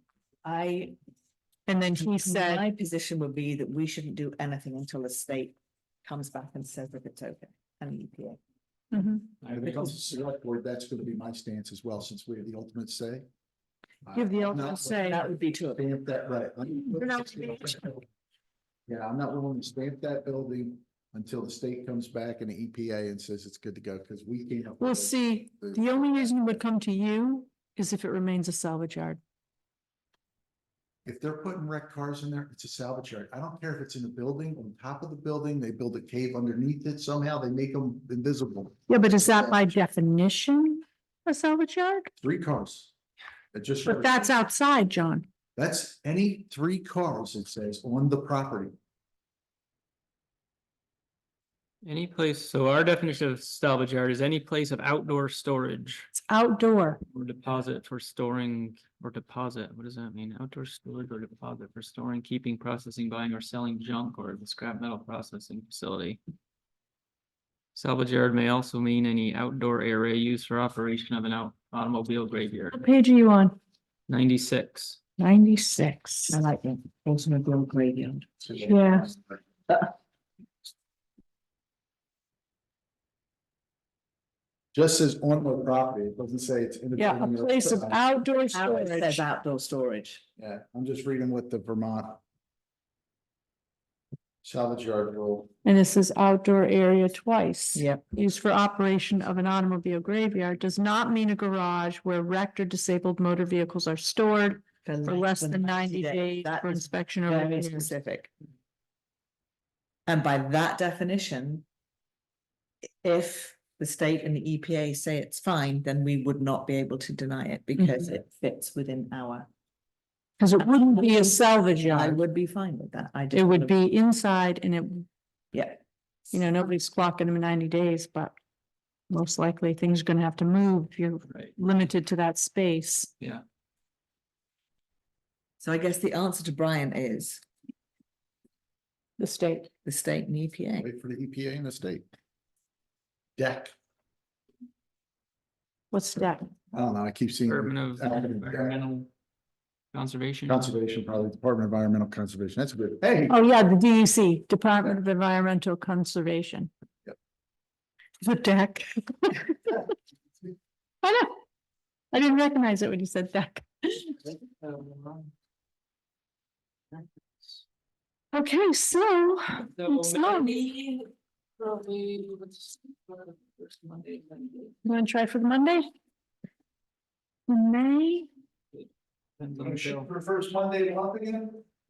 I. And then he said, My position would be that we shouldn't do anything until the state comes back and says if it's E okay and the EPA. Mhm. When it comes to select board, that's gonna be my stance as well, since we have the ultimate say. You have the I'm ultimate not- say. That would be too- Stamp that, right. You're not gonna be- Yeah, I'm not willing to stamp that building until the state comes back and the EPA and says it's good to go, because we can't. we'll see. The only reason it would come to you is if it remains a salvage yard. If they're putting wrecked cars in there, it's a salvage yard. I don't care if it's in the building, on top of the building, they build a cave underneath it, somehow they make them invisible. Yeah, but is that by definition a salvage yard? Three cars. It just. But that's outside, John. That's any three cars, it says, on the property. Any place, so our definition of salvage yard is any place of outdoor storage It's outdoor. or deposit for storing or deposit. What does that mean? Outdoor storage or deposit for storing, keeping, processing, buying or selling junk or the scrap metal processing facility. Salvage yard may also mean any outdoor area used for operation of an out- automobile What graveyard. page are you on? Ninety-six. Ninety-six. I like that. Also a grow graveyard. Yeah. Just says on the property, it doesn't say it's in. the Yeah, a building or place of outside. outdoor Now it storage. says outdoor storage. Yeah, I'm just reading what the Vermont. Salvage yard rule. And this is outdoor area twice. Yep. Used for operation of an automobile graveyard does not mean a garage where wrecked or disabled motor vehicles are stored for less than ninety days That for is inspection or very repairs. specific. And by that definition. i- If the state and the EPA say it's fine, then we would not be able to deny it because Mm-hmm. it fits within our. Cause it wouldn't be a salvage I yard. would be fine with that. I just. It wanna- would be inside and it, Yeah. you know, nobody's clocking them in ninety days, but most likely things are gonna have to move. if You're Right. limited to that space. So I guess the answer to Brian is The state. the state and E EPA. Wait for the E EPA and the state. Deck. What's that? I don't know, I keep seeing. Department of I don't know, deck. Environmental Conservation. Conservation, probably Department of Environmental Conservation. That's a good, hey, Oh, yeah, the DEC, Department of Environmental Conservation. Yep. The deck. I know. I didn't recognize it when you said deck. Okay, so So- Monday, probably, let's, uh, first Monday, Monday. you want to try for the Monday? May, Depends on you the should bill. first Monday of the month again?